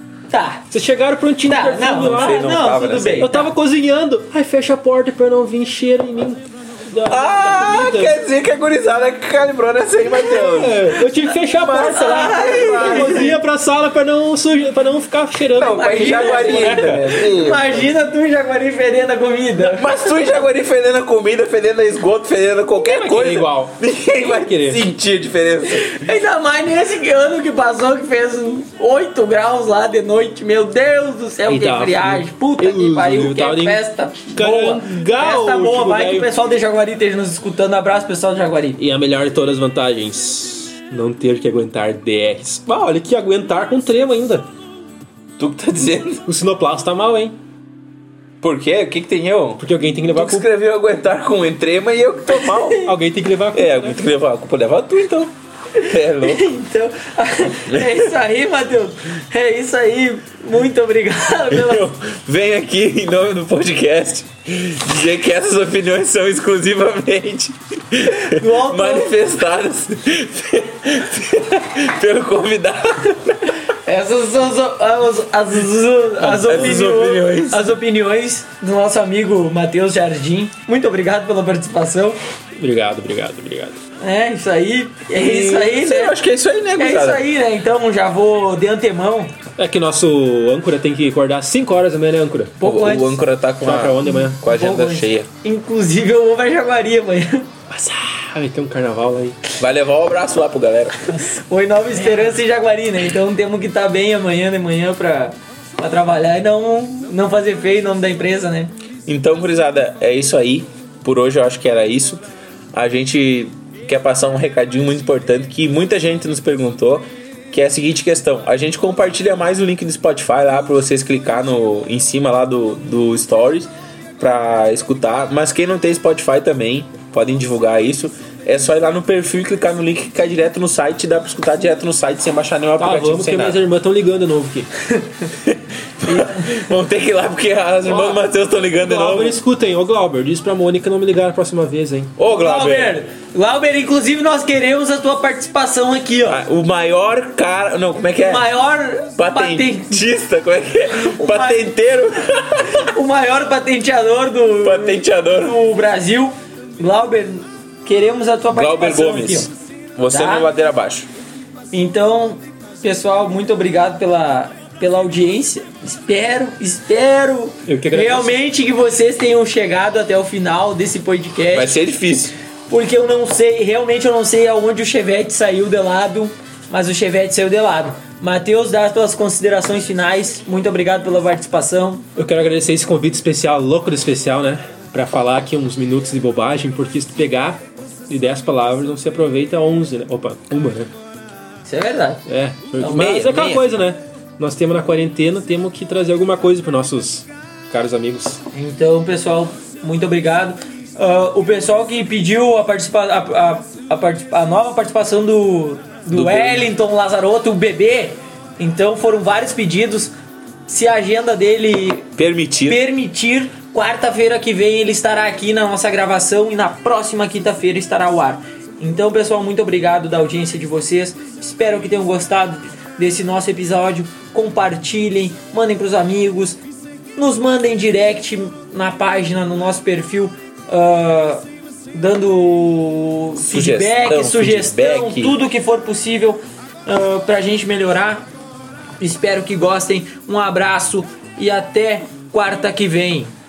Tá. Vocês chegaram prontinho Tá, pro perfume não, lá. tá, não não, tava tudo nessa bem. Eu tava cozinhando. Ai, fecha a porta pra não vir cheiro em mim. da- da Ah, comida. quer dizer que a gurizada calibrou nessa aí, Matheus. É, Eu tive que fechar a porta lá. da cozinha pra sala pra não, suja, pra não ficar cheirando. Não, mas em Jaguari ainda. né? Sim. Imagina tu em Jaguari fedendo a comida. Mas tu em Jaguari fedendo a comida, fedendo a esgoto, fedendo a qualquer vai querer é coisa. igual. Ninguém vai querer. sentir a diferença. Ainda mais nesse ano que passou, que fez 8 graus lá de noite. Meu Deus do céu, E que tava friagem. frio. Puta Deus, que pariu, meu, que tava de festa boa. carangal, Festa boa, tipo, vai que velho. o pessoal de Jaguari esteja nos escutando. Abraço, pessoal de Jaguari. E a melhor de todas as vantagens: não ter que aguentar DRs. Ah, olha que aguentar com tremo ainda. Tu que tá dizendo? O sinoplasto tá mal, hein? Por quê? O que que tem eu? Porque alguém tem que levar Tu a que culpa. escreveu aguentar com entrema e eu que tô mal. Alguém tem que levar a culpa. É, né? alguém tem que levar a culpa, leva tu então. É louco. Então, é isso aí, Matheus. É isso aí. Muito obrigado pela Eu venho aqui em nome do podcast dizer que essas opiniões são exclusivamente Do autor. manifestadas pelo convidado. Essas são as, as- as- as As opiniões, opiniões. as opiniões do nosso amigo Matheus Jardim. Muito obrigado pela participação. Obrigado, obrigado, obrigado. É isso aí, é isso aí, Sim, eu né? acho que é isso aí, né, É isso gurizada? aí, né? Então já vou de antemão. um É que nosso âncora tem que acordar 5 horas da manhã, né, âncora? O, Pouco antes. um o âncora tá com Vai pra a, onde né? amanhã? com a agenda pouco antes. cheia. Inclusive eu vou pra Jaguari amanhã. Passar, vai ter um carnaval lá, hein? Vai levar o abraço lá pro galera. Oi, Nova Esperança e Jaguari, né? Então temos que estar bem amanhã de manhã pra, pra trabalhar e não, não fazer feio em nome da empresa, né? Então, gurizada, é isso aí. Por hoje eu acho que era isso. A gente quer passar um recadinho muito importante que muita gente nos perguntou, que é a seguinte questão. A gente compartilha mais o link do Spotify lá para vocês clicar no, em cima lá do, do Stories para escutar. Mas quem não tem Spotify também, podem divulgar isso. É só ir lá no perfil e clicar no link que cai direto no site. Dá pra escutar direto no site sem baixar nenhum Tá, aplicativo, vamos, sem que minhas nada. irmãs estão ligando de novo aqui. Vamos ter que ir lá porque as irmãs Ó, do Matheus estão ligando de novo. Glauber, escutem. Ô, Glauber, diz pra Mônica não me ligar a próxima vez, hein? Ô, Glauber. Glauber, Glauber, inclusive nós queremos a tua participação aqui, ó. Ah, O maior cara. Não, como é que é? O maior paten- Patentista, como é que é? Patenteiro. o maior patenteador do, Patenteador. do Brasil. Glauber, queremos a tua Glauber participação Gomes. aqui. Você um Tá. no ladeira abaixo. ó. Então, pessoal, muito obrigado pela pela audiência. Espero, espero Eu que agradeço. realmente que vocês tenham chegado até o final desse podcast. Vai ser difícil. Porque eu não sei, realmente eu não sei aonde o Chevette saiu de lado, mas o Chevette saiu de lado. Matheus, dá as tuas considerações finais. Muito obrigado pela participação. Eu quero agradecer esse convite especial, louco do especial, né? Pra falar aqui uns minutos de bobagem, porque se tu pegar de 10 palavras, não se aproveita 11, né? Opa, uma, né? Isso é verdade. É, porque- mas meia, é aquela meia. coisa, né? Nós temos na quarentena, temos que trazer alguma coisa pros nossos caros amigos. Então, pessoal, muito obrigado. Ah, o pessoal que pediu a, participa a, a, a parti- a nova participação do, do, Wellington Lazarotto, o bebê. Então, foram vários pedidos. Se a agenda dele Permitido. permitir, quarta-feira que vem ele estará aqui na nossa gravação e na próxima quinta-feira estará ao ar. Então, pessoal, muito obrigado da audiência de vocês. Espero que tenham gostado desse nosso episódio. Compartilhem, mandem pros amigos, nos mandem direct na página, no nosso perfil, ah, dando Sugestão, feedback, sugestão, feedback. tudo que for possível ah, pra gente melhorar. Espero que gostem. Um abraço e até quarta que vem.